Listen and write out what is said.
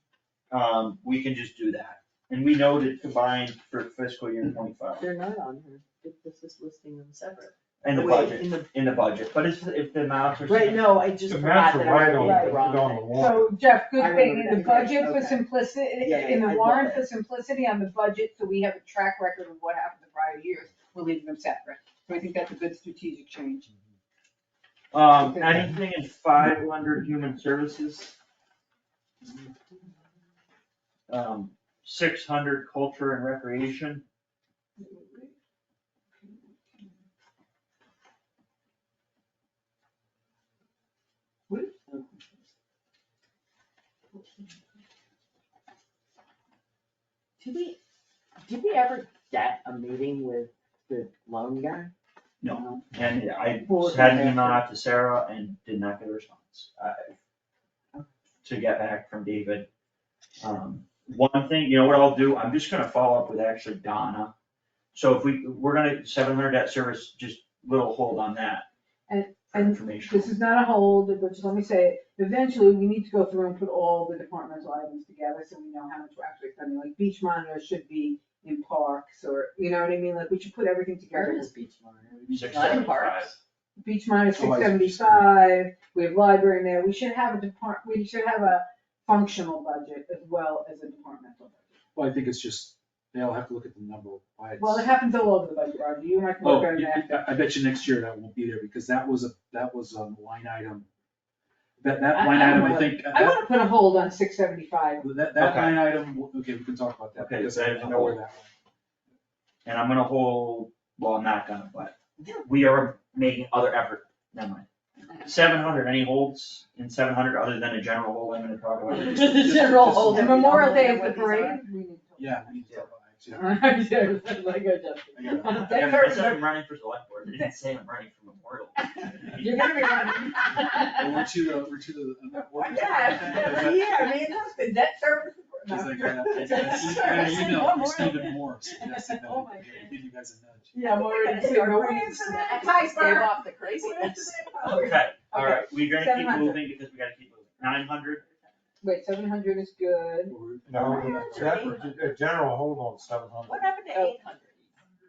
um, we can just do that, and we know to combine for fiscal year twenty-five, They're not on here, If this is listing them separate. and the Wait, budget, in the- in the budget, but it's, if the amounts are. Right, no, I just The forgot maps that are I right wrote on, the the- wrong on the thing. wall. So Jeff, I good thing, remember in the that. budget for Okay. simplicity, Yeah, yeah, in I the love warrant that. for simplicity on the budget, so we have a track record of what happened the prior years, we're leaving them separate. So I think that's a good strategic change. Um, anything in five under human services? Um, six hundred culture and recreation, Did we, did we ever get a meeting with the loan guy? No. and I Forward had an and email after. out to Sarah and did not get a response. I- To get back from David. Um, one thing, you know what I'll do, I'm just gonna follow up with actually Donna. So if we, we're gonna, seven hundred debt service, just little hold on that. And- for and information. This is not a hold, but just let me say, it. eventually, we need to go through and put all the departmental items together, so we know how much we're actually spending, like beach monitors should be in parks, or, you know what I mean, like, we should put everything Where together. is Beach Monitor? Six Not in seventy-five. parks. Beach minus Oh, six I see. seventy-five, we have library in there, we should have a depart, we should have a functional budget as well as a departmental budget. Well, I think it's just, they'll have to look at the number, why it's. Well, it happens all over the budget, Roger, you and I can Oh, work on I, that. I bet you next year that won't be there, because that was a, that was a line item. That, that I- line I item, don't I think, I that, wanna put a hold on six seventy-five, that, that Okay. line item, okay, we can talk about that, Okay, because so I I didn't don't know where that went. And I'm gonna hold, well, I'm not gonna, but we are making other effort, never mind. Seven hundred, any holds in seven hundred other than a general hold I'm gonna talk about? Just the general hold. and Memorial Day is the parade. we need to- Yeah. we need to talk about it, yeah. Like I just- I gotta- I That gotta- I said I'm running for select board, I didn't say I'm running for memorial. You're gonna be running. Well, We're to the, we're uh, to the. Why uh, not? Yeah, I mean, that's the debt service. Because I got, I got an Sorry, email one from more. Stephen Morris, suggesting that Oh I my give you guys a nudge. Yeah, I'm already We're seeing gonna no start reason. praying for that. Stave off the craziness. Okay, alright, we're gonna keep 700. moving because we gotta keep moving. Nine hundred, Wait, seven hundred is good, No, that was a general hold on seven What hundred. happened to eight hundred?